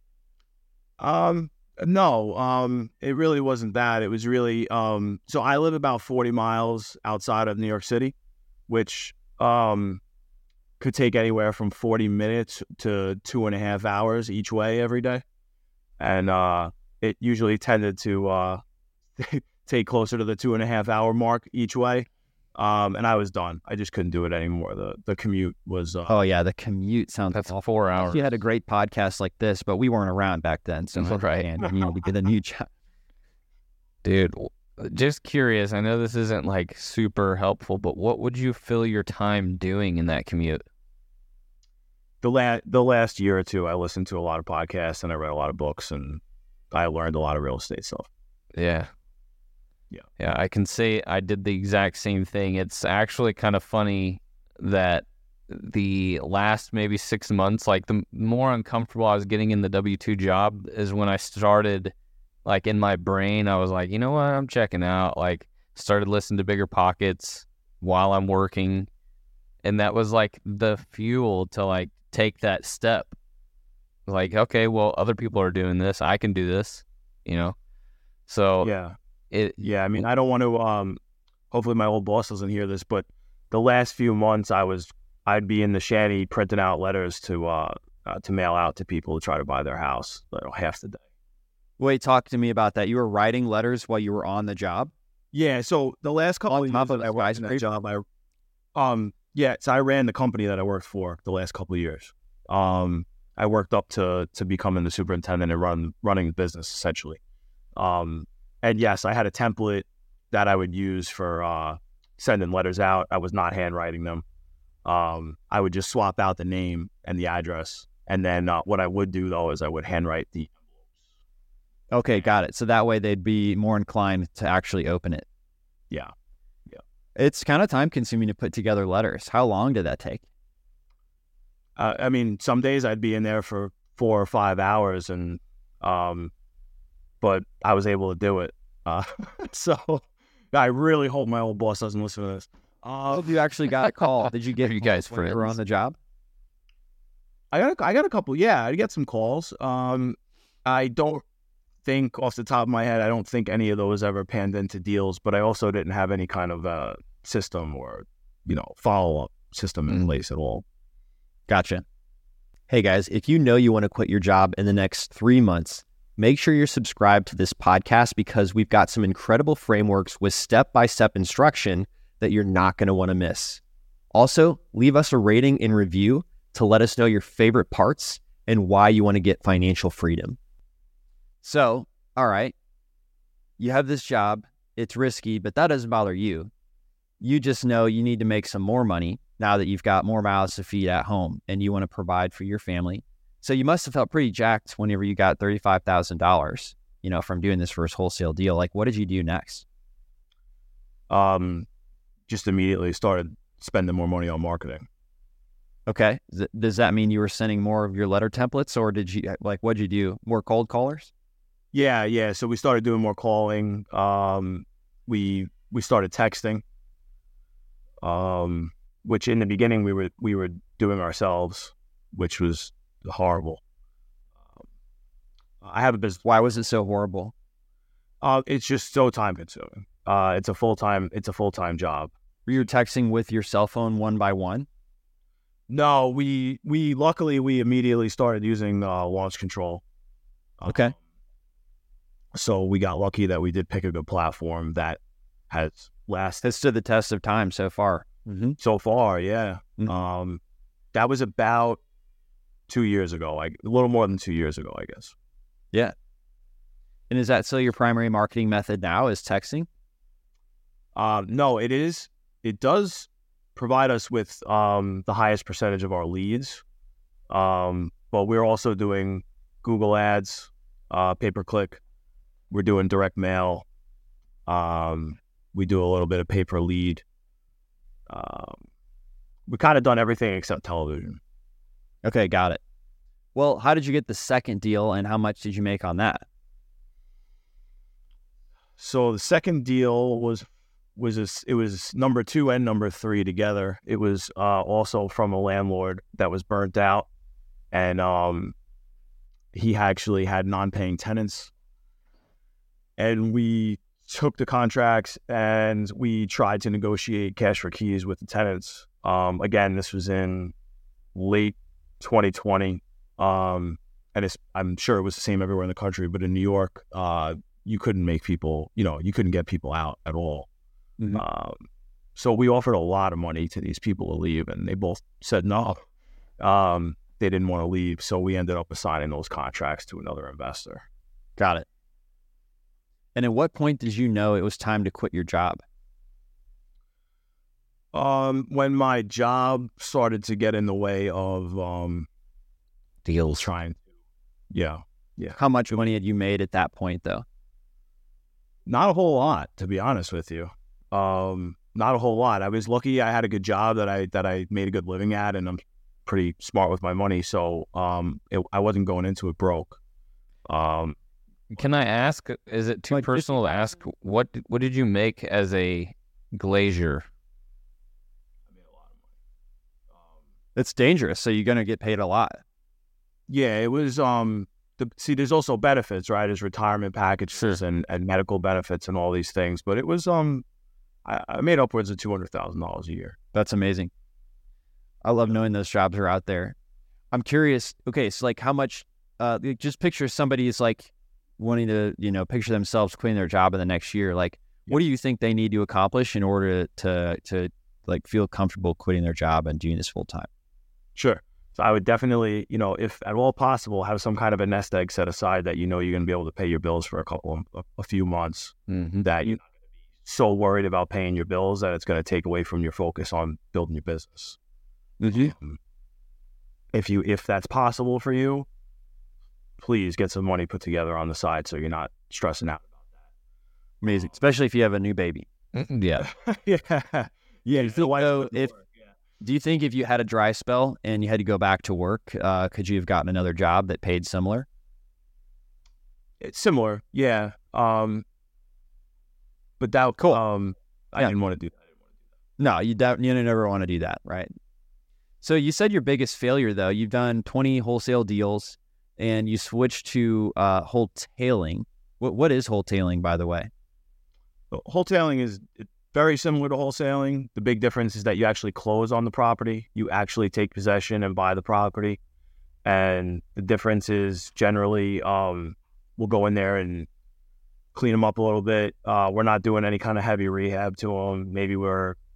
Um, no, um, it really wasn't that. It was really um. So I live about forty miles outside of New York City, which um could take anywhere from forty minutes to two and a half hours each way every day, and uh, it usually tended to uh take closer to the two and a half hour mark each way. Um, and I was done. I just couldn't do it anymore. The the commute was uh, Oh, yeah. The commute sounds That's awful. four hours. You had a great podcast like this, but we weren't around back then. So, I Right. understand, you know, we did a new job. Dude, just curious. I know this isn't like super helpful, but what would you fill your time doing in that commute? the la- the last year or two, I listened to a lot of podcasts and I read a lot of books and I learned a lot of real estate stuff. Yeah. Yeah. Yeah, I can say I did the exact same thing. It's actually kind of funny that the last maybe six months, like the more uncomfortable I was getting in the W 2 job is when I started, like in my brain, I was like, you know what, I'm checking out. Like, started listening to Bigger Pockets while I'm working. And that was like the fuel to like take that step. Like, okay, well, other people are doing this. I can do this, you know? So, Yeah. It, Yeah, I mean, I don't want to. Um, hopefully, my old boss doesn't hear this, but the last few months, I was I'd be in the shanty printing out letters to uh, uh to mail out to people to try to buy their house. You know, half the day. Wait, talk to me about that. You were writing letters while you were on the job? Yeah. So the last couple On of top years of that I the worked in that job, I um yeah. So I ran the company that I worked for the last couple of years. Um, I worked up to to becoming the superintendent and run running the business essentially. Um, and yes, I had a template that I would use for uh, sending letters out. I was not handwriting them. Um, I would just swap out the name and the address, and then uh, what I would do though is I would handwrite the Okay, got it. So that way they'd be more inclined to actually open it. yeah. Yeah. It's kind of time consuming to put together letters. How long did that take? Uh, I mean, some days I'd be in there for four or five hours, and Um, but I was able to do it. Uh, so I really hope my old boss doesn't listen to this. Oh, you actually got a call. Did you get you guys calls when you were on the job? I got a, I got a couple. Yeah, I get some calls. Um, I don't think off the top of my head, I don't think any of those ever panned into deals. But I also didn't have any kind of uh, system or you know follow up system in Mm. place at all. Gotcha. Hey guys, if you know you want to quit your job in the next three months, make sure you're subscribed to this podcast because we've got some incredible frameworks with step by step instruction that you're not going to want to miss. Also, leave us a rating and review to let us know your favorite parts and why you want to get financial freedom. So, all right, you have this job, it's risky, but that doesn't bother you. You just know you need to make some more money now that you've got more mouths to feed at home and you want to provide for your family. So you must have felt pretty jacked whenever you got $35,000, you know, from doing this first wholesale deal. Like, what did you do next? Um, just immediately started spending more money on marketing. Okay. Does does that mean you were sending more of your letter templates or did you, like, what'd you do? More cold callers? Yeah, yeah. So we started doing more calling. Um, we we started texting. Um, which in the beginning we were we were doing ourselves, which was horrible. Um, I have a business. Why was it so horrible? Uh, it's just so time consuming. Uh, it's a full time. It's a full time job. Were you texting with your cell phone one by one? No, we we luckily we immediately started using uh, launch control. Okay. Um, so we got lucky that we did pick a good platform that has lasted Has stood the test of time so far. Mm-hmm. so far. Yeah. Mhm. Um, that was about two years ago, like a little more than two years ago, I guess. Yeah. And is that still your primary marketing method now? Is texting? Um, no, it is. It does provide us with um, the highest percentage of our leads, um, but we're also doing Google Ads, uh, pay per click. We're doing direct mail. Um, we do a little bit of pay per lead. Um, we kind of done everything except television. Okay, got it. Well, how did you get the second deal and how much did you make on that? So the second deal was was a it was number two and number three together. It was uh, also from a landlord that was burnt out, and um, he actually had non-paying tenants. And we took the contracts and we tried to negotiate cash for keys with the tenants. Um, again, this was in late 2020, um, and it's, I'm sure it was the same everywhere in the country, but in New York, uh, you couldn't make people, you know, you couldn't get people out at all. Mhm. Um, so we offered a lot of money to these people to leave, and they both said no. Um, they didn't want to leave, so we ended up assigning those contracts to another investor. Got it. And at what point did you know it was time to quit your job? Um, when my job started to get in the way of um, Deals. trying, to yeah, yeah. How much money had you made at that point, though? not a whole lot, to be honest with you. Um, not a whole lot. I was lucky. I had a good job that I that I made a good living at, and I'm pretty smart with my money, so um, it, I wasn't going into it broke. Um, Can I ask? Is it too Like personal to ask? What what did you make as a glazier? It's dangerous, so you're going to get paid a lot. Yeah, it was. Um, the, see, there's also benefits, right? There's retirement packages and, and medical benefits and all these things. But it was, um, I, I made upwards of two hundred thousand dollars a year. That's amazing. I love knowing those jobs are out there. I'm curious. Okay, so like, how much? Uh, just picture somebody is like wanting to, you know, picture themselves quitting their job in the next year. Like, what do you think they need to accomplish in order to to like feel comfortable quitting their job and doing this full time? Sure. So I would definitely, you know, if at all possible, have some kind of a nest egg set aside that you know you're going to be able to pay your bills for a couple, of, a, a few months. Mm-hmm. That you're not going to be so worried about paying your bills that it's going to take away from your focus on building your business. Um, if you if that's possible for you, please get some money put together on the side so you're not stressing out about that. Amazing, especially if you have a new baby. Yeah. about yeah, yeah. feel the wife though if- work, yeah. Do you think if you had a dry spell and you had to go back to work, uh, could you have gotten another job that paid similar? It's similar, yeah. Um, but that Cool. Um, I Yeah. didn't want to do that. No, you don't. You never want to do that, right? So you said your biggest failure, though. You've done 20 wholesale deals, and you switched to uh, wholetailing. What what is wholetailing, by the way? But Wholetailing is very similar to wholesaling. The big difference is that you actually close on the property. You actually take possession and buy the property. And the difference is generally um, we'll go in there and clean them up a little bit. Uh, we're not doing any kind of heavy rehab to them. Maybe we're